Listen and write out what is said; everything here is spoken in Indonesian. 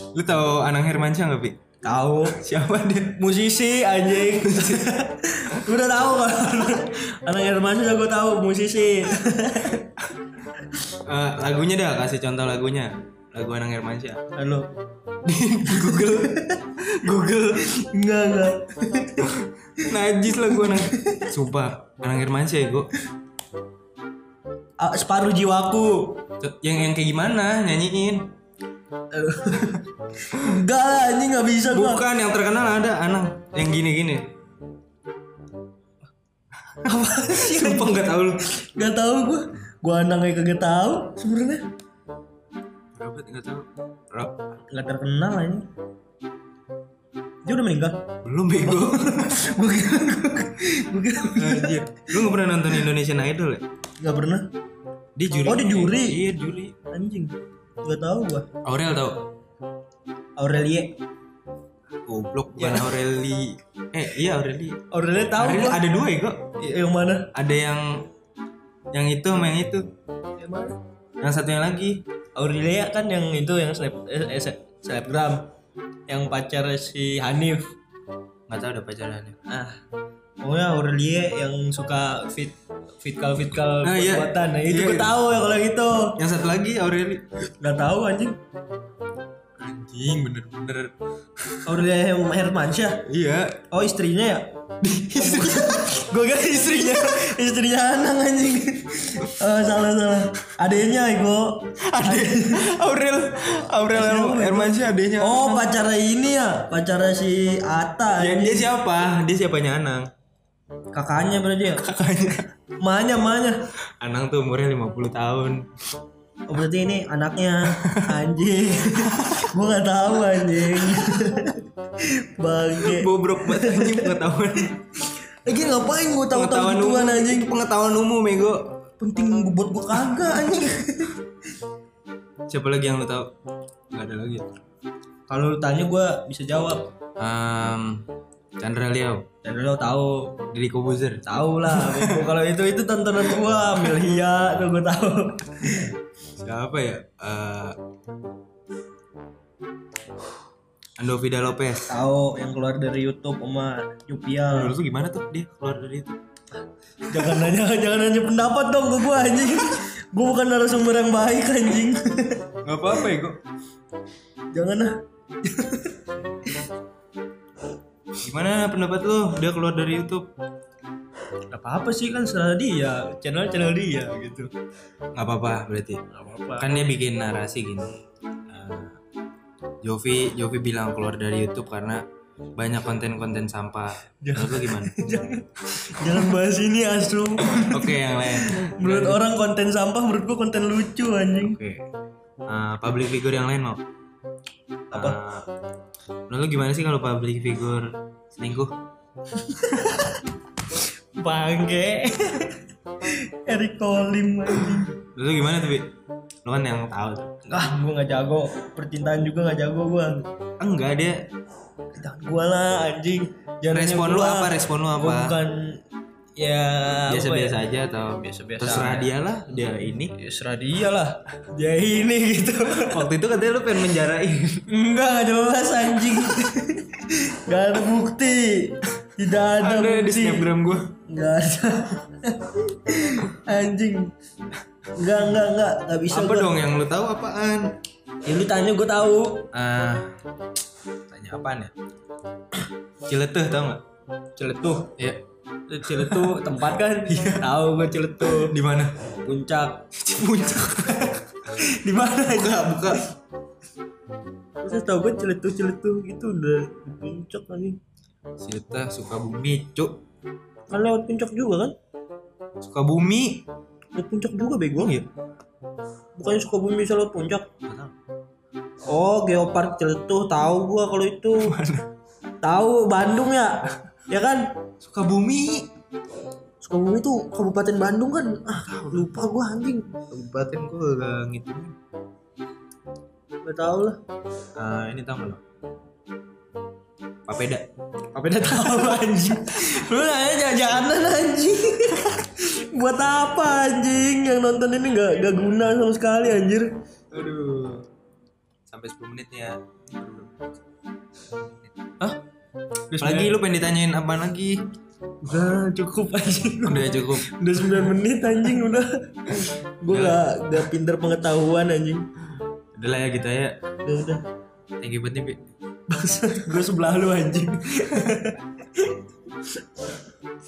Lu tau Anang Hermansyah gak, Pi? Tahu siapa dia? musisi anjing Gua udah tahu kan anak Hermansyah udah gue tahu musisi Eh, lagunya dah kasih contoh lagunya. Lagu Anang Hermansyah. halo Google. Google. enggak enggak Najis lagu Anang. Sumpah, Anang Hermansyah ya, Go. Ah, separuh jiwaku Yang yang kayak gimana nyanyiin? enggak lah anjing nggak bisa gua Bukan yang terkenal ada Anang yang gini-gini. apa sih Sumpah nggak tahu lu. nggak tahu gua gua anaknya kagak tahu sebenarnya Robert nggak tahu. Rob nggak terkenal anjing dia udah meninggal belum bego. gue kira gue kira Anjir. Lu nggak pernah nonton Indonesian Idol ya? nggak pernah Dia juri. Oh, dia juri. Iya juri. anjing nggak tahu gua Aurel tau? Aurelie Goblok bukan Aureli. Eh iya Aureli. Aurelie tahu Aureli Oh, gua ada dua ya kok. yang mana Ada yang yang itu sama yang itu. yang mana Yang satunya lagi. Aurelia kan yang itu yang seleb, eh, eh, se- selebgram yang pacar si Hanif Nggak tahu ada pacarannya. ah pokoknya Aurelia yang suka fit fitkal fitkal Ah, iya. perbuatan nah, itu Iya, gue iya. tahu ya kalau gitu Yang satu lagi Aureli. nggak tahu anjing Anjing bener-bener. Aurelia Herm- Hermansyah Iya. oh istrinya ya gue kira istrinya istrinya Anang anjing Eh, salah salah adanya Ego Ade Aurel Aurel Hermansyah adenya. oh pacara ini ya pacara si Ata Ya, dia siapa? Dia siapanya Anang? kakaknya berarti ya Kakaknya. Manya, manya. Anang tuh umurnya 50 tahun. Oh, berarti ini anaknya anjing. gua nggak tahu anjing. Bangke. Bobrok banget anjing pengetahuan. Lagi ngapain gua tahu-tahu Pengetahuan gituan umum. anjing? Itu pengetahuan umum Mego. Penting buat gua kagak anjing. Siapa lagi yang lu tahu? Gak ada lagi. Kalau lu tanya gua bisa jawab. Um, Chandra Liao, Dan lo tahu, Deddy Kobuzer. tahu lah. Bego. Kalau itu itu tontonan gua, Milhia tuh gua tahu. Siapa ya? Eh Andovida Lopez. Tahu yang keluar dari YouTube sama Yupial. Dulu tuh gimana tuh dia keluar dari itu? Jangan nanya, jangan nanya pendapat dong ke gua anjing. Gua bukan narasumber yang baik anjing. Gak apa-apa ya kok. jangan ah. Gimana pendapat lu? Dia keluar dari YouTube? Gak apa-apa sih kan salah dia, channel-channel dia gitu. Gak apa-apa berarti. Gak apa-apa. kan dia bikin narasi gini Eh, Jovi Jovi bilang keluar dari YouTube karena banyak konten-konten sampah menurut lu gimana jangan, jangan bahas ini asu. oke yang lain Menurut orang konten sampah, menurut gua konten lucu anjing. oke Eh, public figure yang lain mau apa menurut lu gimana sih kalau public figure selingkuh Bangke. Eric Tolim anjing. menurut lu gimana tuh Bi? lu kan yang tahu tuh Ah, gua gak jago. Percintaan juga gak jago gua. enggak dia Jangan gua lah anjing. Jangan nanya respon lu gua. apa respon lu Gua apa bukan ya biasa-biasa aja atau Biasa-biasa terserah dia lah dia ini ya serah dia lah dia ini gitu waktu itu katanya lu pengen menjarain Enggak, nggak jelas anjing. Gak ada bukti. Tidak ada ada di bukti. snapgram gua Gak ada. anjing. Enggak, enggak, enggak. Gak bisa apa gua. dong yang lu tahu apaan Ya lu tanya gue tahu. Ah, tanya apaan ya? Ciletuh tau nggak? Celetuh. Iya. Celetuh tempat kan? Nah, tahu gue celetuh. Di mana? Puncak. Puncak. Di mana buka, aja? buka. Terus tau gue celetuh-celetuh gitu udah di puncak anjing. Ciletuh Sukabumi, cuk. Kan lewat puncak juga kan? Sukabumi. Lewat puncak juga bego. Iya. Bukannya Sukabumi bisa lewat puncak? Nggak tahu. Oh, Geopark Celetuh tahu gua kalau itu. Tahu Bandung ya? Ya kan? Sukabumi. Sukabumi itu Kabupaten Bandung kan? Ah, lupa gua anjing. Kabupaten gua gak ngitungin. Gak tahu lah. Ah, ini tau nggak lo? Papeda. Apa udah tahu anjing? Lu nanya jangan anjing. Buat apa anjing? Yang nonton ini nggak nggak guna sama sekali anjir. Aduh. Sampai 10 menit nih ya. Hah? Lagi lu pengen ditanyain apa lagi? Udah cukup anjing. Udah cukup. Udah 9 menit anjing udah. Gue gak, gak pinter pengetahuan anjing. Udah lah ya gitu ya. Udah udah. Thank you banget nih, Pi. Bangsat gue sebelah lu anjing.